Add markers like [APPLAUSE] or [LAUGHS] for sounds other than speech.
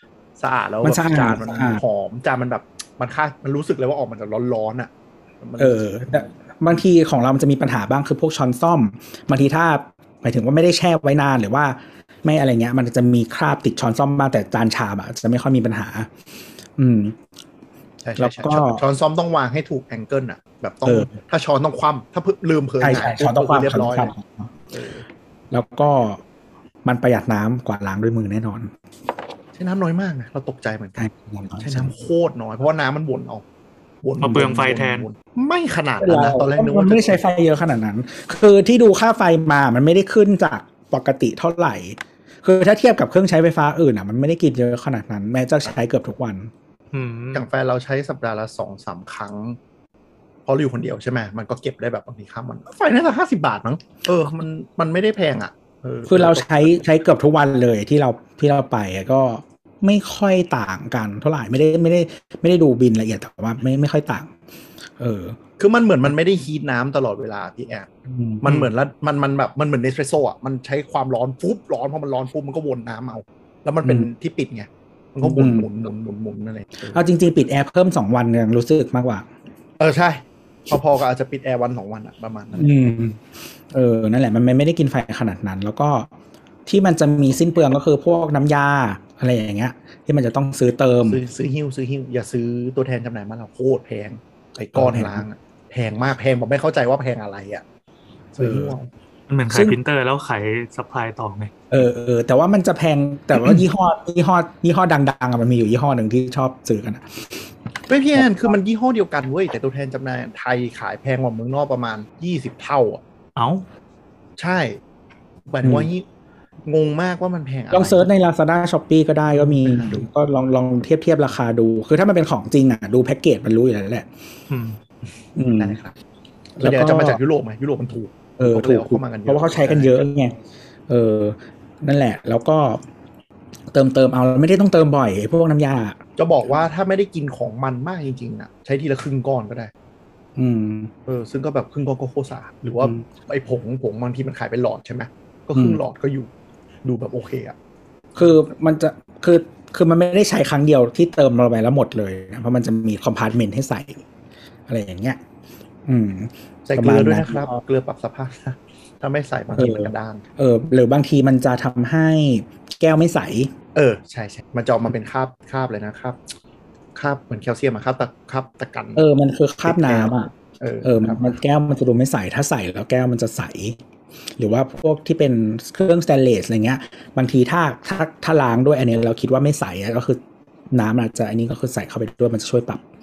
สะอาดแล้ว มัน แบบ สะอาด จานมัน สะอาด หอมจานมันแบบมันค่ามันรู้สึกเลยว่าออกมาจากร้อนๆอ่ะมัน เออแต่บางทีของเรามันจะมีปัญหาบ้างคือพวกช้อนซ่อมบางทีถ้าหมายถึงว่าไม่ได้แช่ไว้นานหรือว่าไม่อะไรเงี้ย มันจะมีคราบติดช้อนซ่อมบ้างแต่จานชามอะจะไม่ค่อยมีปัญหา อืม ใช่ แล้ ใช่ ว ใช่ ก็ ช้อนช้อนซ้อมต้องวางให้ถูกแองเกิลอ่ะ แบบต้อง เออ ถ้าช้อนต้องคว่ำถ้าเพิ่งลืมเผย ใช่ใช่ช้อนต้องคว่ำ เรียบร้อย ช้อนต้องคว่ เออ ำแล้วก็มันประหยัดน้ำกว่าล้างด้วยมือแน่นอน ใช้น้ำน้อยมากนะเราตกใจเหมือนกัน ใช่ประหยัดน้อย ใช้น้ำโคตรน้อยเพราะว่าน้ำมันวนเอาวน มาเปลืองไฟแทน วๆไม่ขนาดนั้นนะตอนแรกนึก มั ว่าน ไม่ได้ใช้ไฟเยอะขนาดนั้น คือที่ดูค่าไฟมา มันไม่ได้ขึ้นจากปกติเท่าไหร่ คือถ้าเทียบกับเครื่องใช้ไฟฟ้าอื่นอ่ะ มันไม่ได้กินเยอะขนาดนั้น แม้จะใช้เกือบทุกวัน อืม อย่างแฟนเราใช้สัปดาห์ละสองสามครั้งเพราะเราอยู่คนเดียวใช่ไหมมันก็เก็บได้แบบบางทีข้ามวัน ไฟน่าจะห้าสิบาทมั้งเออมันมันไม่ได้แพงอ่ะเ คือเราใช้ใช้เกือบทุกวันเลยที่เราที่เราไปอะก็ไม่ค่อยต่างกันเท่าไหร่ไม่ได้ไม่ได้ไม่ได้ดูบินละเอียดแต่ว่าไม่ไม่ค่อยต่าง เออ คือมันเหมือนมันไม่ได้ฮีทน้ำตลอดเวลาพี่แอนมันเหมือนละมันมันแบบมันเหมือนเนสเปรสโซ่อ่ะมันใช้ความร้อนฟุบร้อนเพราะมันร้อนฟุบมันก็วนน้ำเอา แล้วมันเป็นที่ปิดไง มันก็หมุนหมุนหมุนหมุนหมุนอะไร เอาจริง ๆ ปิดแอร์เพิ่มสองวันเนี่ยรู้สึกมากกว่า เออใช่พอๆก็อาจจะปิดแอร์วันสองวันอะประมาณนั้น อืม เออ นั่นแหละ มันไม่ได้กินไฟขนาดนั้น แล้วก็ที่มันจะมีสิ้นเปลืองก็คือพวกน้ำยาอะไรอย่างเงี้ย ที่มันจะต้องซื้อเติม ซื้อซื้อหิ้วซื้อหิ้วอย่าซื้อตัวแทนจำหน่ายมันเราโคตรแพงไอ้ก้อนล้างอะแพงมากแพงผมไม่เข้าใจว่าแพงอะไรอ่ะซื้อหิ้วเอา มันเหมือน ซึ่ ขาย ง พิมพ์เตอร์แล้วขายซัพพลายต่อไง เออเออแต่ว่ามันจะแพงแต่ว่ายี่ห้อยี่ห้อยี่ห้อดังๆอะมันมีอยู่ยี่ห้อหนึ่งที่ชอบซื้อกันอะ ไม่เพี้ยนคือมันยี่ห้อเดียวกันเว้ยแต่ตัวแทนจำหน่ายไทยขายแพงกว่าเมืองนอกประมาณยี่สิบเท่าอ่ะ เอ้า ใช่หมายถึงว่ายี่งงมากว่ามันแพงะไร ลองเซิร์ชใน Lazada s h o p e e ก็ได้ก็มี ไปหาดู ก็ลองลองเทียบเทียบราคาดู คือถ้ามันเป็นของจริงอ่ะดูแพ็กเกจมันรู้อยู่แล้วแหละ อืม อืม นั่นแหละครับ แล้ แล้วก็วเดี๋ยวจะมาจากยุโรปไหมยุโรปมันถูก เออ เขาก็เล ถู ย กถูกเอาเข้ามากันเพเยอะราะว่าเขาใช้กันเยอะไงเออ นั่นแหละ แล้วก็เติมเติมเอาแล้วไม่ได้ต้องเติมบ่อยไอ้พวกน้ำยา จะบอกว่าถ้าไม่ได้กินของมันมากจริงๆนะใช้ทีละครึ่งก้อนก็ได้ อืม เออซึ่งก็แบบครึ่งก้อนก็โคตรสะอาดหรือว่า อืม ไอ้ผงผงบางทีมันขายเป็นหลอดใช่ไหมก็ครึ่ อื ง ม หลอดก็อยู่ดูแบบโอเคอ่ะ คือมันจะคือคือมันไม่ได้ใช้ครั้งเดียวที่เติมลงไปแล้วหมดเลยนะเพราะมันจะมีคอมพาร์ตเมนต์ให้ใส่ อะไรอย่างเงี้ย อืม ใส่เกลือด้วยนะ ประมาณนั้น ครับเกลือปรับสภาพนะ [LAUGHS] ถ้าไม่ใส่บางทีมัน เออ กระด้าง เออหรือบางทีมันจะทำให้แก้วไม่ใส เออใช่ใช่มันจะออกมาเป็นคราบคราบเลยนะคราบคราบเหมือนแคลเซียมอะคราบตะคราบตะกัน เออ มันคือคราบน้ำอ่ะ เออ เออมัน ครับ มันแก้วมันจะดูไม่ใส ถ้าใสแล้วแก้วมันจะใส หรือว่าพวกที่เป็นเครื่องสแตนเลสอะไรเงี้ย บางทีถ้าถ้าถ้าล้างด้วยอันนี้เราคิดว่าไม่ใสอะก็คือน้ำอาจจะอันนี้ก็คือใส่เข้าไปด้วยมันจะช่วยปรับ